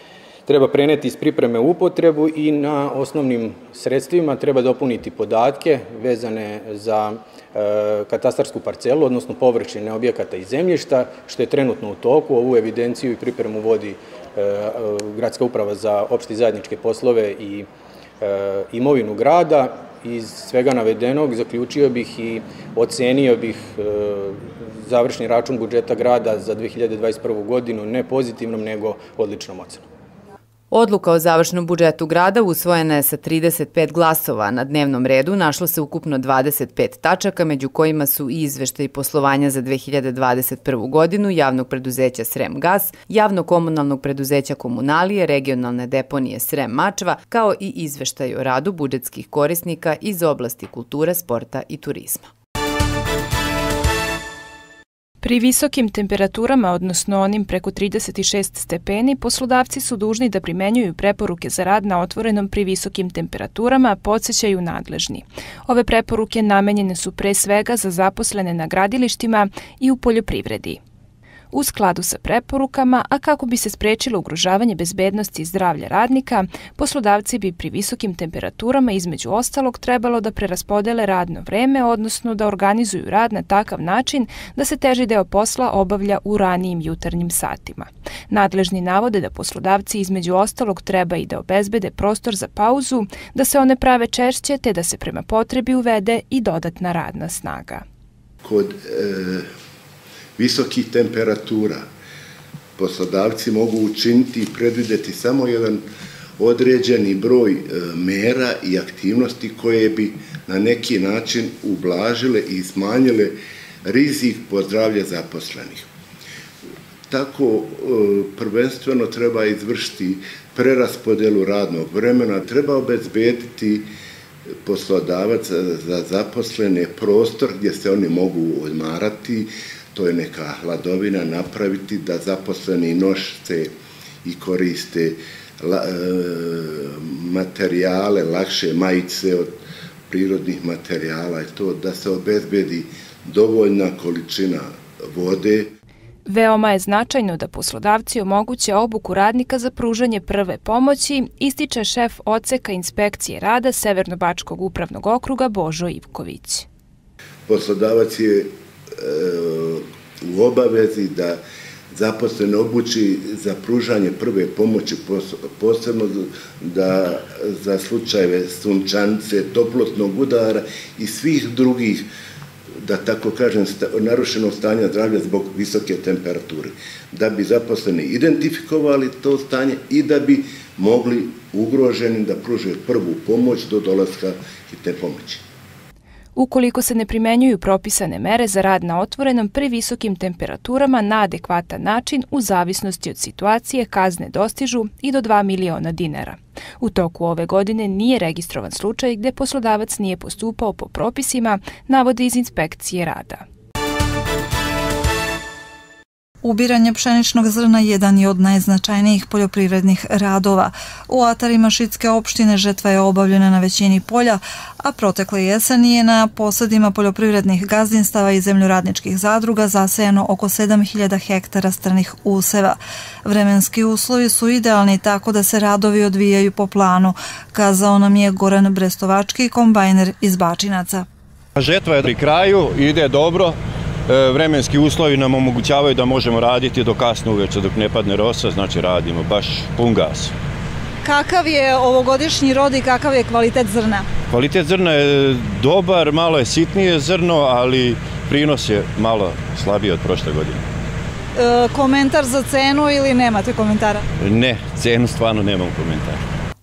treba preneti iz pripreme u upotrebu i na osnovnim sredstvima treba dopuniti podatke vezane za e, katastarsku parcelu, odnosno površine objekata i zemljišta, što je trenutno u toku. Ovu evidenciju i pripremu vodi e, Gradska uprava za opšti zajedničke poslove i e, imovinu grada. Iz svega navedenog zaključio bih i ocenio bih završni račun budžeta grada za 2021. godinu ne pozitivnom, nego odličnom ocenom. Odluka o završnom budžetu grada usvojena je sa 35 glasova. Na dnevnom redu našlo se ukupno 25 tačaka, među kojima su i izveštaj poslovanja za 2021. godinu javnog preduzeća Srem Gas, javno-komunalnog preduzeća Komunalije, regionalne deponije Srem Mačva, kao i izveštaj o radu budžetskih korisnika iz oblasti kulture, sporta i turizma. Pri visokim temperaturama, odnosno onim preko 36 stepeni, poslodavci su dužni da primenjuju preporuke za rad na otvorenom pri visokim temperaturama, podsjećaju nadležni. Ove preporuke namenjene su pre svega za zaposlene na gradilištima i u poljoprivredi u skladu sa preporukama, a kako bi se sprečilo ugrožavanje bezbednosti i zdravlja radnika, poslodavci bi pri visokim temperaturama između ostalog trebalo da preraspodele radno vreme, odnosno da organizuju rad na takav način da se teži deo posla obavlja u ranijim jutarnjim satima. Nadležni navode da poslodavci između ostalog treba i da obezbede prostor za pauzu, da se one prave češće te da se prema potrebi uvede i dodatna radna snaga. Kod e visokih temperatura. Poslodavci mogu učiniti i predvideti samo jedan određeni broj e, mera i aktivnosti koje bi na neki način ublažile i smanjile rizik po zdravlje zaposlenih. Tako e, prvenstveno treba izvršiti preraspodelu radnog vremena, treba obezbediti poslodavac za zaposlene prostor gdje se oni mogu odmarati, to je neka hladovina napraviti da zaposleni nošce i koriste la, e, materijale, lakše majice od prirodnih materijala i to da se obezbedi dovoljna količina vode. Veoma je značajno da poslodavci omoguće obuku radnika za pružanje prve pomoći, ističe šef oceka inspekcije rada Severnobačkog upravnog okruga Božo Ivković. Poslodavac je u obavezi da zaposlene obuči za pružanje prve pomoći, posebno da za slučajeve sunčanice, toplotnog udara i svih drugih da tako kažem, narušenog stanja zdravlja zbog visoke temperature. Da bi zaposleni identifikovali to stanje i da bi mogli ugroženim da pruže prvu pomoć do dolaska hitne pomoći ukoliko se ne primenjuju propisane mere za rad na otvorenom pri visokim temperaturama na adekvatan način u zavisnosti od situacije kazne dostižu i do 2 miliona dinara. U toku ove godine nije registrovan slučaj gde poslodavac nije postupao po propisima, navode iz inspekcije rada. Ubiranje pšeničnog zrna jedan je od najznačajnijih poljoprivrednih radova. U atarima Šitske opštine žetva je obavljena na većini polja, a protekle jeseni je na posadima poljoprivrednih gazdinstava i zemljoradničkih zadruga zasejano oko 7000 hektara strnih useva. Vremenski uslovi su idealni tako da se radovi odvijaju po planu, kazao nam je Goran Brestovački, kombajner iz Bačinaca. Žetva je pri kraju, ide dobro, vremenski uslovi nam omogućavaju da možemo raditi do kasno uveče dok ne padne rosa, znači radimo baš pun gas. Kakav je ovogodišnji rod i kakav je kvalitet zrna? Kvalitet zrna je dobar, malo je sitnije zrno, ali prinos je malo slabiji od prošle godine. E, komentar za cenu ili nemate komentara? Ne, cenu stvarno nemam komentara.